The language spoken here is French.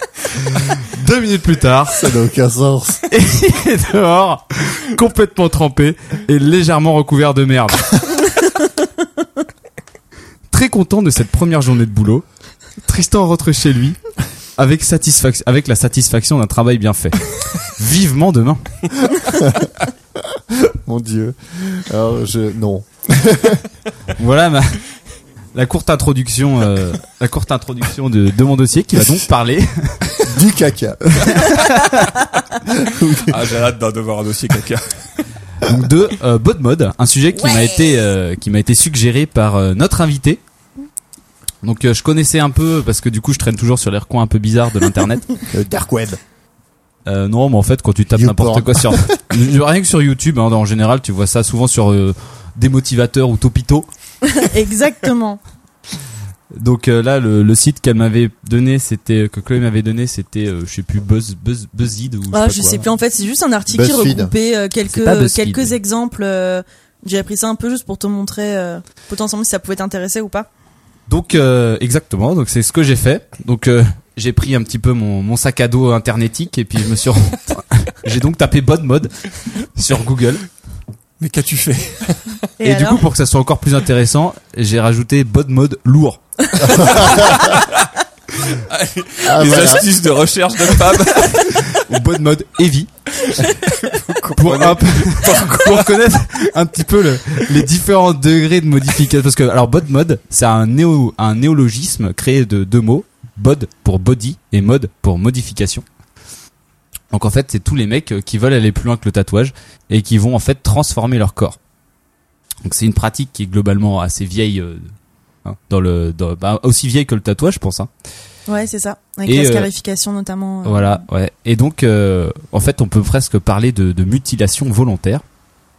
Deux minutes plus tard, Ça n'a aucun sens. il est dehors, complètement trempé et légèrement recouvert de merde. Très content de cette première journée de boulot, Tristan rentre chez lui avec, satisfac- avec la satisfaction d'un travail bien fait. Vivement demain. Mon dieu. Alors, je, non. Voilà ma- la courte introduction, euh, la courte introduction de, de mon dossier qui va donc parler. Du caca. Ah, j'ai hâte d'en devoir un dossier caca. donc de euh, Bot Mode, un sujet qui m'a été euh, qui m'a été suggéré par euh, notre invité. Donc euh, je connaissais un peu parce que du coup je traîne toujours sur les recoins un peu bizarres de l'internet. Le dark web. Euh, non, mais en fait quand tu tapes YouPorn. n'importe quoi sur rien que sur YouTube, hein, en général tu vois ça souvent sur euh, des motivateurs ou topito. Exactement. Donc euh, là le, le site qu'elle m'avait donné c'était euh, que Chloé m'avait donné c'était euh, je sais plus Buzz Buzz Buzzid ou je sais Ah, pas je quoi. sais plus. En fait, c'est juste un article qui BuzzFeed. regroupait euh, C'est pas quelques BuzzFeed, quelques mais- exemples. euh, J'ai appris ça un peu juste pour te montrer euh, potentiellement si ça pouvait t'intéresser ou pas. Donc euh, exactement, donc c'est ce que j'ai fait. Donc euh, j'ai pris un petit peu mon, mon sac à dos internetique et puis je me suis j'ai donc tapé bonne mode sur Google Mais qu'as-tu fait et, du coup pour que ça soit encore plus intéressant, j'ai rajouté bonne mode lourd. Ah, Les voilà. astuces de recherche de Fab. ou bonne mode heavy pour, un peu- pour- pour connaître un petit peu le- les différents degrés de modification parce que alors bod mode c'est un néo un néologisme créé de deux mots bod pour body et mode pour modification donc en fait c'est tous les mecs euh, qui veulent aller plus loin que le tatouage et qui vont en fait transformer leur corps donc c'est une pratique qui est globalement assez vieille euh, hein, dans le dans- bah, aussi vieille que le tatouage je pense hein. Ouais, c'est ça. Avec Et, la euh, scarification notamment. euh, Voilà, ouais. Et donc, euh, en fait, on peut presque parler de, de mutilation volontaire,